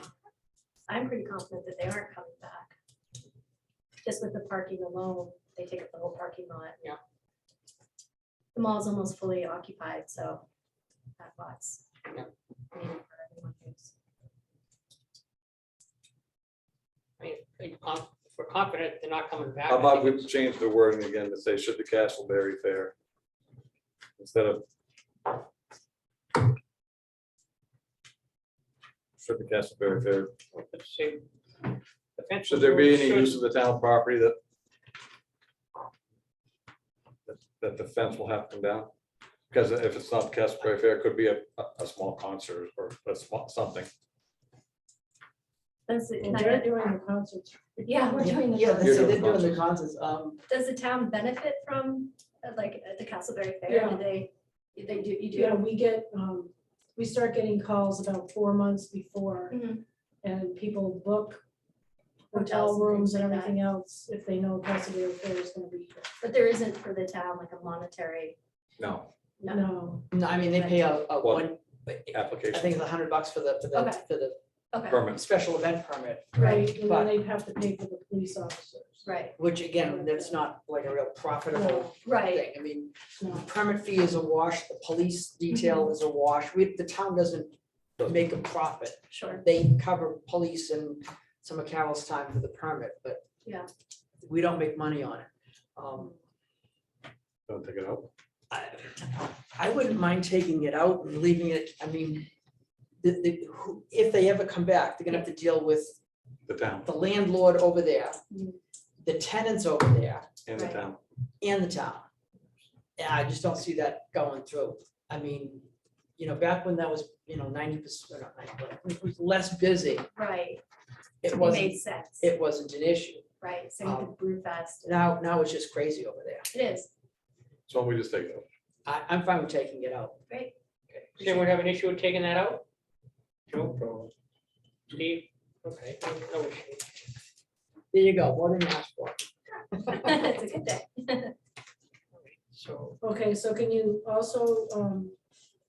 I'm pretty confident that they aren't coming back. Just with the parking alone, they take up the whole parking lot. Yeah. The mall is almost fully occupied, so that lots. Yeah. I mean, if we're con- if we're confident they're not coming back. how I about think we change the wording again to say, should the Castleberry Fair? Instead of. Should the Castleberry Fair we could say the fence Should there be rules any should- use of the town property that that- that the fence will have to come down? Because if it's not Casper Fair, it could be a, a- a small concert or a small, something. Does it, And they're doing the concerts. yeah, we're doing Yeah, the, they said You're doing they're doing the concerts, um, does the town benefit from, uh, like, at the Castleberry Fair, Yeah. do they, they do, you do? Yeah, we get, um, we start getting calls about four months before Mhm. and people book Hotels hotel and rooms and things like that. everything else if they know Pasadena Fair is gonna be here. But there isn't for the town like a monetary, No, No. No, no, I mean, they pay a, a Well, one, I application think it's a hundred bucks for the, for the, Okay. for the okay, permits. special event permit, right, and But- then they have to pay for the police officers. Oh, right, which again, that's not like a real profitable right, thing. I mean, No. the permit fee is a wash, the police detail Mm-hmm. is a wash. We, the town doesn't make a profit. sure, They cover police and some of Carol's time for the permit, but yeah. we don't make money on it. Um, Don't take it out. I, I wouldn't mind taking it out and leaving it, I mean, the, the, who- if they ever come back, they're gonna have to deal with The town, the landlord over there, Mm. the tenants over there, in the Right. town. and the town. Yeah, I just don't see that going through. I mean, you know, back when that was, you know, ninety percent, it was less busy, Right, it it wasn't, made sense, it Uh. wasn't an issue. right, so you could brew fast, Now, now it's just crazy over there. it is, So we just take it out. I, I'm fine with taking it out. great, Does anyone have an issue with taking that out? Joe? Steve? Okay, no issue. There you go, what an ask for. it's a good day. So, Okay, so can you also um,